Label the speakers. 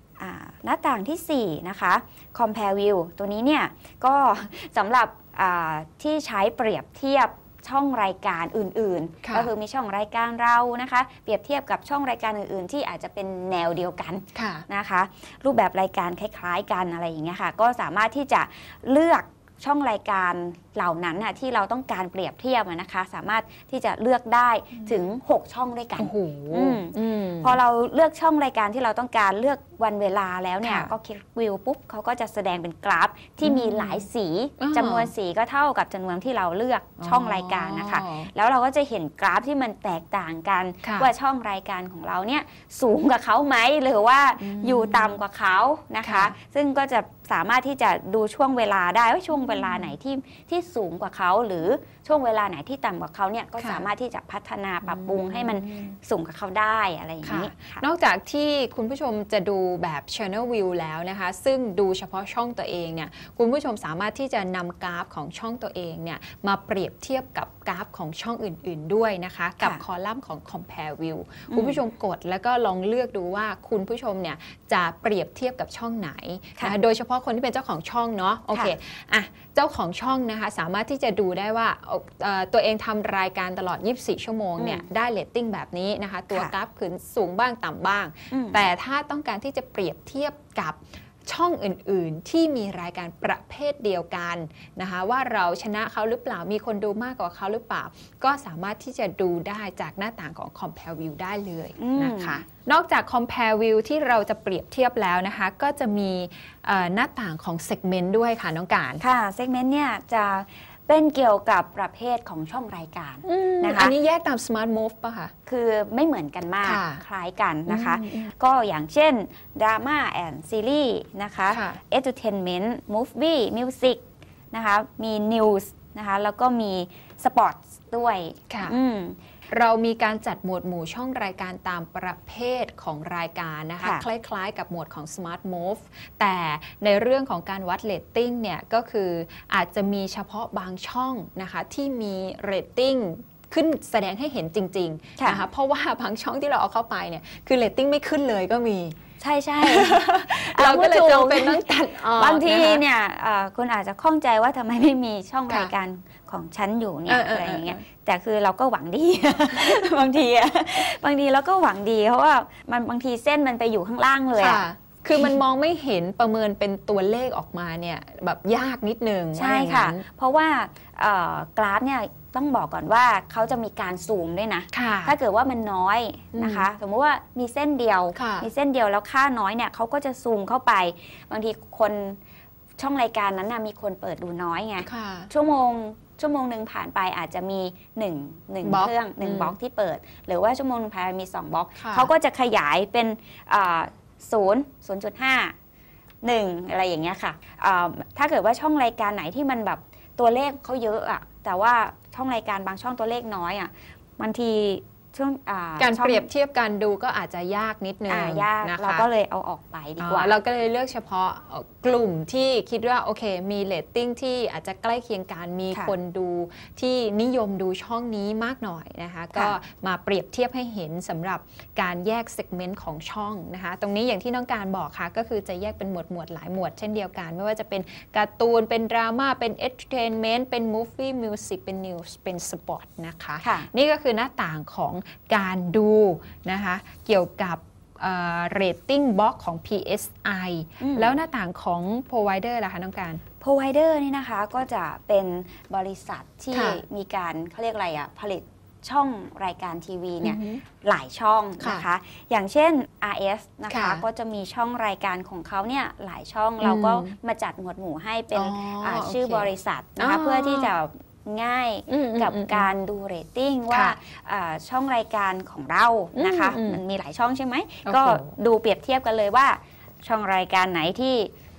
Speaker 1: อ่าหน้าต่างทีสี่ 4 นะคะ compare view ตัวนี้เนี่ยก็สำหรับอ่าที่ใช้เปรียบเทียบ ช่องรายการอื่น
Speaker 2: ค่ะ
Speaker 1: ๆก็คือมีช่องรายการเรานะคะ เปรียบเทียบกับช่องรายการอื่นๆ ที่อาจจะเป็นแนวเดียวกัน
Speaker 2: ค่ะ
Speaker 1: นะคะ รูปแบบรายการคล้ายๆกันอะไรอย่างเงี้ยค่ะ ก็สามารถที่จะเลือกช่องรายการ เหล่านั้นน่ะที่เราต้องการเปรียบเทียบอะนะคะ สามารถที่จะเลือกได้ถึง 6 ช่องด้วยกัน
Speaker 2: โอ้โห
Speaker 1: อืม
Speaker 2: อืม
Speaker 1: พอเราเลือกช่องรายการที่เราต้องการเลือกวันเวลาแล้วเนี่ย
Speaker 2: ค่ะ
Speaker 1: ก็คลิกวิวปุ๊บเขาก็จะแสดงเป็นกราฟที่มีหลายสี
Speaker 2: อ๋อ
Speaker 1: จำนวนสีก็เท่ากับจำนวนที่เราเลือกช่องรายการนะคะ
Speaker 2: อ๋อ
Speaker 1: แล้วเราก็จะเห็นกราฟที่มันแตกต่างกัน
Speaker 2: ค่ะ
Speaker 1: ว่าช่องรายการของเราเนี่ยสูงกว่าเขาไหมหรือว่า
Speaker 2: อืม
Speaker 1: อยู่ต่ำกว่าเขานะคะ
Speaker 2: ค่ะ
Speaker 1: ซึ่งก็จะสามารถที่จะดูช่วงเวลาได้ว่าช่วงเวลาไหนที่ที่สูงกว่าเขา หรือช่วงเวลาไหนที่ต่ำกว่าเขาเนี่ยก็
Speaker 2: ค่ะ
Speaker 1: สามารถที่จะพัฒนาปรับปรุงให้มันสูงกว่าเขาได้อะไรอย่างนี้ค่ะ
Speaker 2: นอกจากที่คุณผู้ชมจะดูแบบ Channel View แล้วนะคะ ซึ่งดูเฉพาะช่องตัวเองเนี่ยคุณผู้ชมสามารถที่จะนำกราฟของช่องตัวเองเนี่ยมาเปรียบเทียบกับกราฟของช่องอื่น ๆ ด้วยนะคะ กับ
Speaker 1: ค่ะ
Speaker 2: คอลัมน์ของ Compare View
Speaker 1: อืม
Speaker 2: คุณผู้ชมกดแล้วก็ลองเลือกดูว่าคุณผู้ชมเนี่ยจะเปรียบเทียบกับช่องไหน
Speaker 1: ค่ะ
Speaker 2: นะคะโดยเฉพาะคนที่เป็นเจ้าของช่องเนาะโอเคอะเจ้าของช่องนะคะสามารถที่จะดูได้ว่าเอ่อเอ่อตัวเองทำรายการตลอด 24 ชั่วโมงเนี่ยได้เรตติ้งแบบนี้นะคะ ตัว
Speaker 1: ค่ะ
Speaker 2: กราฟขึ้นสูงบ้างต่ำบ้าง
Speaker 1: อืม
Speaker 2: แต่ถ้าต้องการที่จะเปรียบเทียบกับ ช่องอื่นๆ ที่มีรายการประเภทเดียวกันนะคะว่าเราชนะเขาหรือเปล่ามีคนดูมากกว่าเขาหรือเปล่า ก็สามารถที่จะดูได้จากหน้าต่างของ Compare View ได้เลย
Speaker 1: อืม
Speaker 2: นะคะนอกจาก Compare View ที่เราจะเปรียบเทียบแล้วนะคะ ก็จะมีเอ่อหน้าต่างของ Segment ด้วยค่ะ น้องการ
Speaker 1: ค่ะเซกเมนต์เนี่ยจะ เป็นเกี่ยวกับประเภทของช่องรายการนะคะ
Speaker 2: อันนี้แยกตาม Smart Move ป่ะคะ
Speaker 1: คือไม่เหมือนกันมาก
Speaker 2: ค่ะ
Speaker 1: คล้ายกันนะคะ
Speaker 2: อืมอืม
Speaker 1: ก็อย่างเช่นดราม่าแอนซีรีส์นะคะ
Speaker 2: ค่ะ
Speaker 1: entertainment movie music นะคะมี news นะคะแล้วก็มีสปอร์ตด้วย
Speaker 2: ค่ะ
Speaker 1: อืม
Speaker 2: เรามีการจัดหมวดหมู่ช่องรายการตามประเภทของรายการนะคะ
Speaker 1: ค่ะ
Speaker 2: คล้ายๆ กับหมวดของ Smart Move แต่ในเรื่องของการวัดเรตติ้งเนี่ยก็คืออาจจะมีเฉพาะบางช่องนะคะที่มีเรตติ้งขึ้นแสดงให้เห็นจริงๆ
Speaker 1: ค่ะ
Speaker 2: นะคะเพราะว่าบางช่องที่เราเอาเข้าไปเนี่ยคือเรตติ้งไม่ขึ้นเลยก็มี
Speaker 1: ใช่ใช่
Speaker 2: เราก็เลย
Speaker 1: พูดถู
Speaker 2: จำเป็นต้องตัดออก
Speaker 1: บางที
Speaker 2: นะคะ
Speaker 1: เนี่ยเอ่อคุณอาจจะข้องใจว่าทำไมไม่มีช่อง
Speaker 2: ค่ะ
Speaker 1: รายการ ของฉันอยู่เนี่
Speaker 2: เอยอเออ
Speaker 1: อะไรอย่างเงี้ย
Speaker 2: เออ
Speaker 1: แต่คือเราก็หวังดี บางทีอะบางทีเราก็หวังดี เพราะว่ามันบางทีเส้นมันไปอยู่ข้างล่างเลยอะ
Speaker 2: ค่ะคือมันมองไม่เห็นประเมินเป็นตัวเลขออกมาเนี่ยแบบยากนิดนึง
Speaker 1: ใช่
Speaker 2: ว่าอย่าง
Speaker 1: ค่ะ
Speaker 2: นั้น
Speaker 1: เพราะว่าเอ่อกราฟเนี่ยต้องบอกก่อนว่าเขาจะมีการซูมด้วยนะ
Speaker 2: ค่ะ
Speaker 1: ถ้าเกิดว่ามันน้อยนะคะ สมมติว่ามีเส้นเดียว
Speaker 2: ค่ะ
Speaker 1: มีเส้นเดียวแล้วค่าน้อยเนี่ยเขาก็จะซูมเข้าไป บางทีคนช่องรายการนั้นนะมีคนเปิดดูน้อยไง
Speaker 2: ค่ะชั่
Speaker 1: ชั่วโมง ชั่วโมงหนึ่งผ่านไปอาจจะมี1งหนึ่ง
Speaker 2: บล็อก
Speaker 1: เครื่องหนึ่ง
Speaker 2: อืม
Speaker 1: บล็อกที่เปิด หรือว่าชั่วโมงหนึงผ่านไปมี 2บล็อก
Speaker 2: ค่ะ
Speaker 1: เขาก็จะขยายเป็นศูนย์ศูนย์จุดห้าหนึ่งอะไรอย่างเงี้ยค่ะอ่าถ้าเกิดว่าช่องรายการไหนที่มันแบบตัวเลขเขาเยอะอะแต่ว่าช่องรายการบางช่องตัวเลขน้อยอะบางที ช่วงอ่
Speaker 2: การ
Speaker 1: ช่อง
Speaker 2: เปรียบเทียบการดูก็อาจจะยากนิดนึง
Speaker 1: อ่ายาก
Speaker 2: นะคะ
Speaker 1: เราก็เลยเอาออกไปดีกว่า
Speaker 2: อ๋อเราก็เลยเลือกเฉพาะกลุ่มที่คิดว่าโอเคมีเรตติ้งที่อาจจะใกล้เคียงกันมี
Speaker 1: ค่ะ
Speaker 2: คนดูที่นิยมดูช่องนี้มากหน่อยนะคะ ก็มาเปรียบเทียบให้เห็นสำหรับการแยกเซกเมนต์ของช่องนะคะ ตรงนี้อย่างที่น้องการบอกค่ะ ก็คือจะแยกเป็นหมวดหมวดหลายหมวดเช่นเดียวกัน ไม่ว่าจะเป็นการ์ตูนเป็นดราม่าเป็นเอนเตอร์เทนเมนต์เป็นมูฟวี่มิวสิกเป็นนิวส์เป็นสปอร์ตนะคะ
Speaker 1: ค่ะ
Speaker 2: นี่ก็คือหน้าต่างของการดูนะคะเกี่ยวกับเรตติ้งบล็อกของ PSI
Speaker 1: อืม
Speaker 2: แล้วหน้าต่างของ provider ล่ะคะน้องการ
Speaker 1: provider นี่นะคะก็จะเป็นบริษัทที่
Speaker 2: ค่ะ
Speaker 1: มีการเขาเรียกอะไรอะผลิตช่องรายการทีวีเนี่ย
Speaker 2: อือฮึ
Speaker 1: หลายช่อง
Speaker 2: ค่ะ
Speaker 1: นะคะ อย่างเช่น RS นะคะ
Speaker 2: ค่ะ
Speaker 1: ก็จะมีช่องรายการของเขาเนี่ยหลายช่อง
Speaker 2: อืม
Speaker 1: เราก็มาจัดหมวดหมู่ให้เป็น
Speaker 2: อ๋ออ่าโอเค
Speaker 1: ชื่อบริษัทนะคะ
Speaker 2: อ๋อ
Speaker 1: เพื่อที่จะ ง่าย
Speaker 2: อืมอืม
Speaker 1: กับ
Speaker 2: อืม
Speaker 1: การดูเรตติ้งว่า
Speaker 2: ค่ะ
Speaker 1: อ่าช่องรายการของเรานะคะ
Speaker 2: อืมอืม
Speaker 1: มันมีหลายช่องใช่ไหม
Speaker 2: โอ้โห
Speaker 1: ก็ดูเปรียบเทียบกันเลยว่า ช่องรายการไหนที่